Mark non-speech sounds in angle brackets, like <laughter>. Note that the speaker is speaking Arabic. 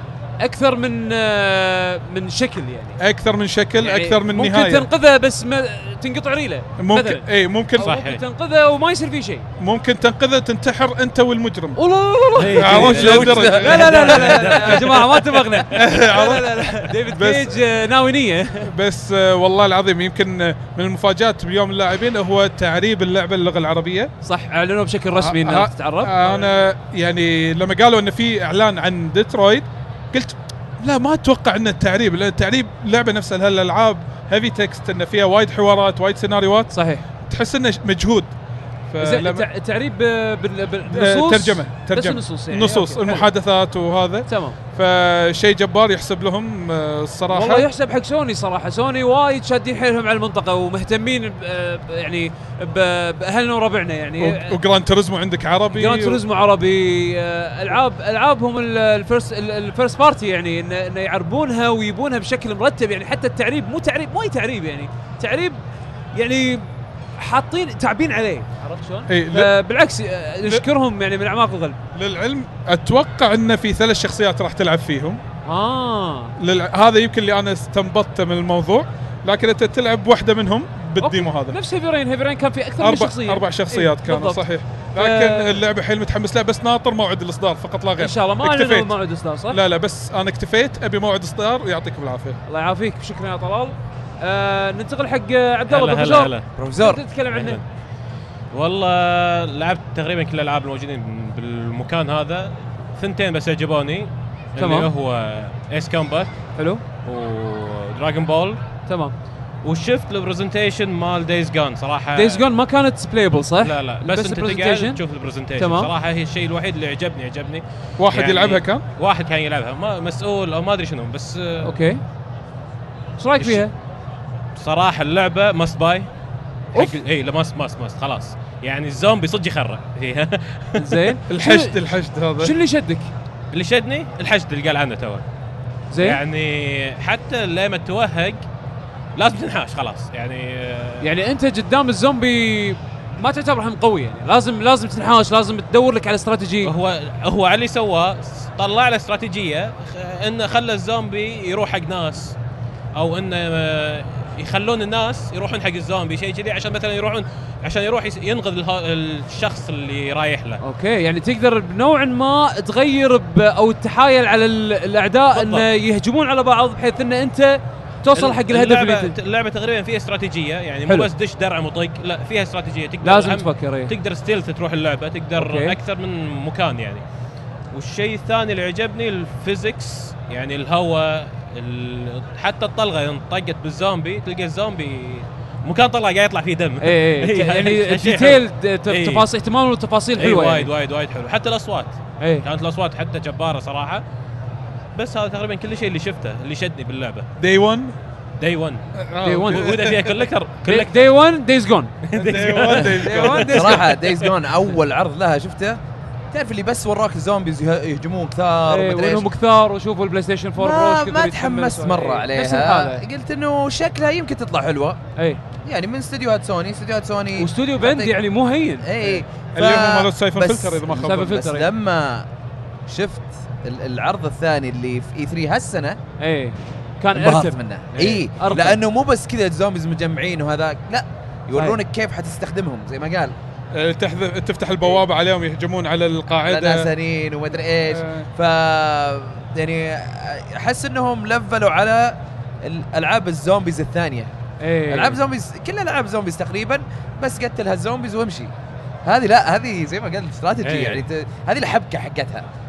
أكثر من آه، من شكل يعني أكثر من شكل يعني أكثر من ممكن نهايه تنقذها بس ما تنقطع ريله ممكن. اي ممكن صحيح. ممكن تنقذها وما يصير فيه شيء ممكن تنقذه تنتحر انت والمجرم والله لا لا لا عرفت. لا لا لا لا, يا جماعة ما اتفقنا لا لا لا ديفيد آه، ناوي نيه بس آه، والله العظيم يمكن آه، من المفاجات بيوم اللاعبين هو تعريب اللعبه اللغة العربيه صح اعلنوا بشكل رسمي ها- انها تتعرب أنا يعني لما قالوا انه في اعلان عن ديترويد قلت لا ما أتوقع انه التعريب لأن التعريب لعبة نفسها هالالعاب هيفي تكست انه فيها وايد حوارات وايد سيناريوهات صحيح. تحس إنه مجهود. التعريب آه، بال- آه، بالنصوص؟ ترجمة بس ترجمة. النصوص يعني النصوص أوكي،. المحادثات وهذا. تمام. فشيء جبار يحسب لهم آه، الصراحه والله يحسب حق سوني صراحة. سوني وايد شادين حيلهم على المنطقة ومهتمين ب- يعني بأهلنا وربعنا يعني. و- وجران توريزمو عندك عربي جراند توريزمو عربي آه، ألعاب العابهم ال- الفيرست ال- الفيرست بارتي يعني انه يعربونها ويبونها بشكل مرتب يعني حتى التعريب مو تعريب مو أي تعريب يعني. تعريب يعني حاطين تعبين عليه. عرفت شلون؟ إي، لا- بالعكس آه، نشكرهم يعني من أعماق القلب للعلم أتوقع انه في ثلاث شخصيات راح تلعب فيهم. آه. للع... هذا يمكن اللي أنا استنبطته من الموضوع لكن أنت تلعب واحدة منهم بالديمو أوكي. هذا. نفس هيفي رين هيفي رين كان في أكثر من أربع شخصية. أربع شخصيات إيه، كانوا بالضبط. صحيح. لكن اللعبة حيل متحمس لها بس ناطر موعد الإصدار فقط لا غير. إن شاء الله. ما أعلنوا اكتفيت. موعد إصدار صح؟ لا لا بس أنا اكتفيت. أبي موعد إصدار ويعطيكم العافية. الله يعافيك. شكرا يا طلال. آه ننتقل حق آه، عبد الله هلا هلا بروفيسور بروفيسور تتكلم عنه. والله لعبت تقريبا كل الألعاب الموجودين بالمكان هذا. ثنتين بس عجبوني تمام. اللي هو ايس كومبات حلو. ودراجون بول تمام. وشفت البرزنتيشن مال دايز جون صراحة دايز جون ما كانت بلايبل صح؟ لا لا. بس, بس أنت البرزنتيشن؟ تقعد تشوف البرزنتيشن تمام. صراحة هي الشيء الوحيد اللي عجبني عجبني واحد يعني يلعبها كان؟ واحد كان يلعبها. ما مسؤول أو ما أدري شنو بس آه، أوكي. إيش رأيك فيها؟ صراحة اللعبة ماست باي أوف. اي لا ماست ماست ماست خلاص. يعني الزومبي صدق يخرع فيها <laughs> زين الحشد الحشد هذا. شو اللي شدك؟ اللي شدني الحشد اللي قال عنه تو زين. يعني حتى لما توهق لازم تنحاش خلاص. يعني آه، يعني أنت قدام الزومبي ما تعتبر هم قوي يعني. لازم لازم تنحاش لازم تدور لك على استراتيجي هو هو على اللي سواه طلع له استراتيجية خ- إنه خلى الزومبي يروح حق ناس أو إنه آه، يخلون الناس يروحون حق الزومبي شيء كذي عشان مثلا يروحون عشان يروح ينقذ الها- الشخص اللي رايح له أوكي يعني تقدر بنوع ما تغير أو تحايل على ال- الأعداء. انه يهجمون على بعض بحيث إن أنت توصل حق الهدف اللعبة اللي انت اللعبة تقريبا فيها استراتيجية يعني. مو بس دش درع مطق لا فيها استراتيجية تقدر لازم تفكر إيه. تقدر ستيلث تروح اللعبة تقدر أوكي. أكثر من مكان يعني والشيء الثاني اللي عجبني الفيزكس يعني الهواء ال- حتى الطلقة يوم طقت بالزومبي تلقى الزومبي مكان طلقة قاعد يطلع فيه دم. إيه إيه. <laughs> يعني شيء ديتيل حلو. ت- إيه. تفاصيل اهتمام والتفاصيل إيه، حلوة وايد يعني. وايد وايد حلو. حتى الأصوات. إيه. كانت الأصوات حتى جبارة صراحة. بس هذا تقريبا كل شيء اللي شفته اللي شدني باللعبة. داي 1 داي 1 Day one. وإذا فيها كولكتر داي 1 دايز جون صراحة دايز جون أول عرض لها شفته تعرف اللي بس وراك الزومبيز يه- يهجمون كثار ومدري إيش. وانهم كثار وشوفوا البلاي ستيشن 4 برو ما, ما تحمست. مرة إيه. عليها نفس الحاله قلت إنه شكلها يمكن تطلع حلوة اي يعني من استديوهات سوني استديوهات سوني واستوديو بند يعني مو هين اي اللي هم مالت سايفر بس- فلتر إذا ما خاب. بس فلتر، إيه. لما شفت ال- العرض الثاني اللي في اي 3 هالسنة اي كان انبهرت إرتب منه إيه. اي أرقى. لأنه مو بس كذا الزومبيز مجمعين وهذاك لا يورونك كيف حتستخدمهم زي ما قال تفتح البوابة عليهم يهجمون على على القاعده ناسانين ومدري إيش آه. ف يعني أحس إنهم لفلوا على الالعاب الزومبيز الثانية إيه ألعاب زومبيز كل ألعاب زومبيز تقريبا بس قتل هالزومبيز وامشي هذه لا هذه زي ما قلت استراتيجي إيه. يعني. هذه الحبكة حقتها